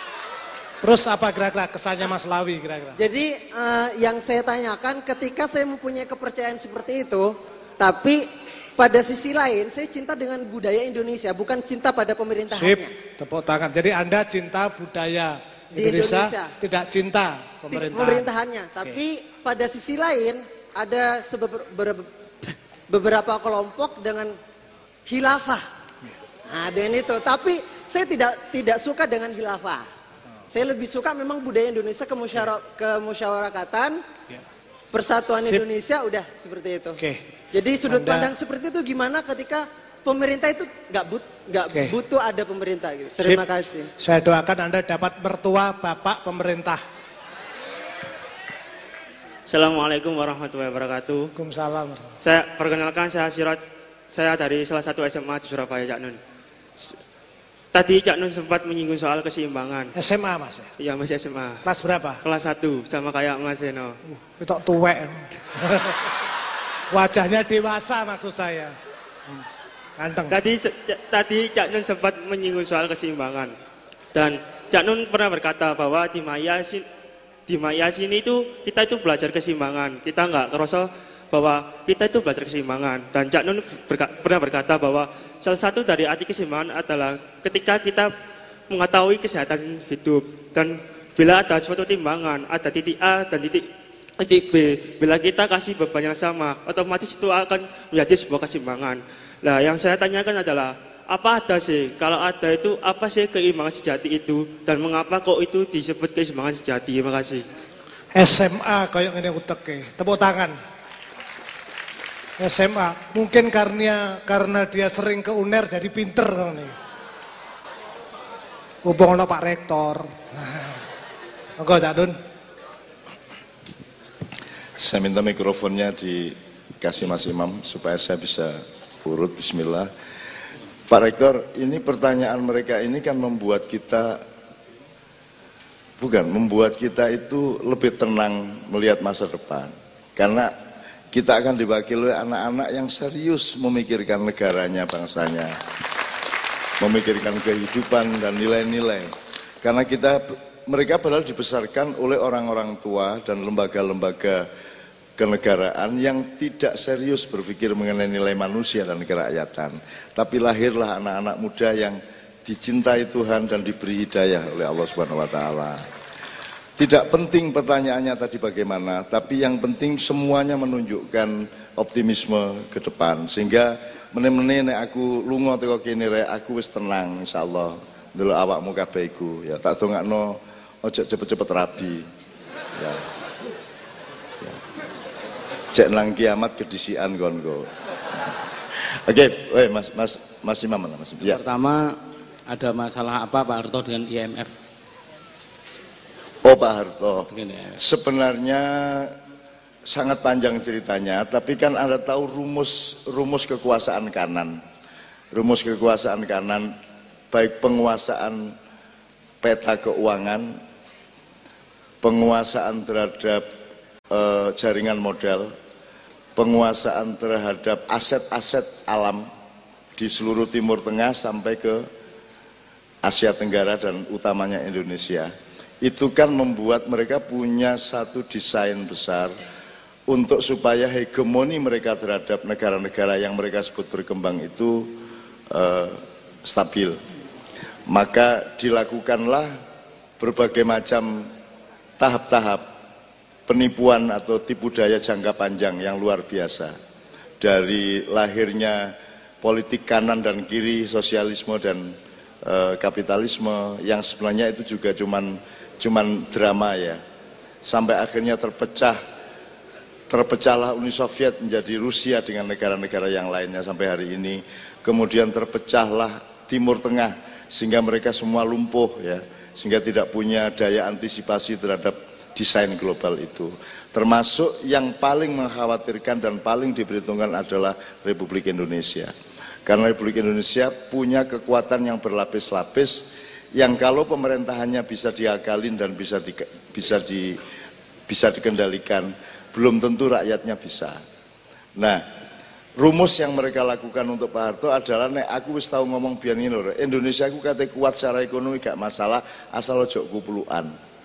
Terus apa kira-kira kesannya Mas Lawi kira-kira? jadi eh, yang saya tanyakan ketika saya mempunyai kepercayaan seperti itu, tapi pada sisi lain saya cinta dengan budaya Indonesia, bukan cinta pada Sip, pemerintahannya. tepuk tangan. Jadi Anda cinta budaya Di Indonesia, Indonesia. tidak cinta pemerintahan. pemerintahannya. Tapi pada sisi lain ada beberapa kelompok dengan khilafah. Nah, dengan itu. Tapi saya tidak tidak suka dengan khilafah. Saya lebih suka memang budaya Indonesia kemusyara, kemusyawarakatan, persatuan Sip. Indonesia udah seperti itu. Oke. Jadi sudut Anda- pandang seperti itu gimana ketika pemerintah itu nggak but Oke. butuh ada pemerintah gitu. Terima Sip. kasih. Saya doakan Anda dapat mertua Bapak pemerintah. Assalamualaikum warahmatullahi wabarakatuh. Waalaikumsalam. Saya perkenalkan saya Siraj, saya dari salah satu SMA di Surabaya Cak Nun. Tadi Cak Nun sempat menyinggung soal keseimbangan. SMA Mas ya? Iya masih SMA. Kelas berapa? Kelas 1 sama kayak Mas Eno. Itu tuwek. Wajahnya dewasa maksud saya. Hmm. Ganteng. Tadi tadi Cak Nun sempat menyinggung soal keseimbangan. Dan Cak Nun pernah berkata bahwa di Maya di Maya sini itu kita itu belajar keseimbangan. Kita nggak terasa bahwa kita itu belajar keseimbangan. Dan Cak Nun berka- pernah berkata bahwa salah satu dari arti keseimbangan adalah ketika kita mengetahui kesehatan hidup dan bila ada suatu timbangan, ada titik A dan titik titik B, bila kita kasih beban yang sama, otomatis itu akan menjadi sebuah keseimbangan. Nah, yang saya tanyakan adalah apa ada sih? Kalau ada itu apa sih keimbangan sejati itu dan mengapa kok itu disebut keseimbangan sejati? Terima kasih. SMA kayak ngene uteke. Tepuk tangan. SMA. Mungkin karena karena dia sering ke UNER jadi pinter nih. Hubung Pak Rektor. Enggak Cak Dun. Saya minta mikrofonnya dikasih Mas Imam supaya saya bisa urut bismillah. Pak Rektor, ini pertanyaan mereka ini kan membuat kita bukan membuat kita itu lebih tenang melihat masa depan. Karena kita akan diwakili oleh anak-anak yang serius memikirkan negaranya, bangsanya. Memikirkan kehidupan dan nilai-nilai. Karena kita mereka padahal dibesarkan oleh orang-orang tua dan lembaga-lembaga kenegaraan yang tidak serius berpikir mengenai nilai manusia dan kerakyatan. Tapi lahirlah anak-anak muda yang dicintai Tuhan dan diberi hidayah oleh Allah Subhanahu wa taala. Tidak penting pertanyaannya tadi bagaimana, tapi yang penting semuanya menunjukkan optimisme ke depan. Sehingga meneh-meneh nek aku lunga teko kene rek aku wis tenang insyaallah. Ndelok awakmu kabeh iku ya tak dongakno ojo cepet-cepet rabi. Ya cek nang kiamat kedisian kon kok. Oke, weh, Mas Mas Mas Imam mana Mas? Ya. Pertama ada masalah apa Pak Harto dengan IMF? Oh Pak Harto. Sebenarnya sangat panjang ceritanya, tapi kan Anda tahu rumus rumus kekuasaan kanan. Rumus kekuasaan kanan baik penguasaan peta keuangan, penguasaan terhadap eh, jaringan modal, penguasaan terhadap aset-aset alam di seluruh Timur Tengah sampai ke Asia Tenggara dan utamanya Indonesia. Itu kan membuat mereka punya satu desain besar untuk supaya hegemoni mereka terhadap negara-negara yang mereka sebut berkembang itu eh, stabil. Maka dilakukanlah berbagai macam tahap-tahap penipuan atau tipu daya jangka panjang yang luar biasa. Dari lahirnya politik kanan dan kiri, sosialisme dan eh, kapitalisme yang sebenarnya itu juga cuman cuman drama ya. Sampai akhirnya terpecah terpecahlah Uni Soviet menjadi Rusia dengan negara-negara yang lainnya sampai hari ini. Kemudian terpecahlah Timur Tengah sehingga mereka semua lumpuh ya, sehingga tidak punya daya antisipasi terhadap desain global itu. Termasuk yang paling mengkhawatirkan dan paling diperhitungkan adalah Republik Indonesia. Karena Republik Indonesia punya kekuatan yang berlapis-lapis yang kalau pemerintahannya bisa diakalin dan bisa di, bisa di, bisa dikendalikan, belum tentu rakyatnya bisa. Nah, rumus yang mereka lakukan untuk Pak Harto adalah nek aku wis tahu ngomong biar ini Indonesia aku kata kuat secara ekonomi gak masalah asal ojo kupuluan.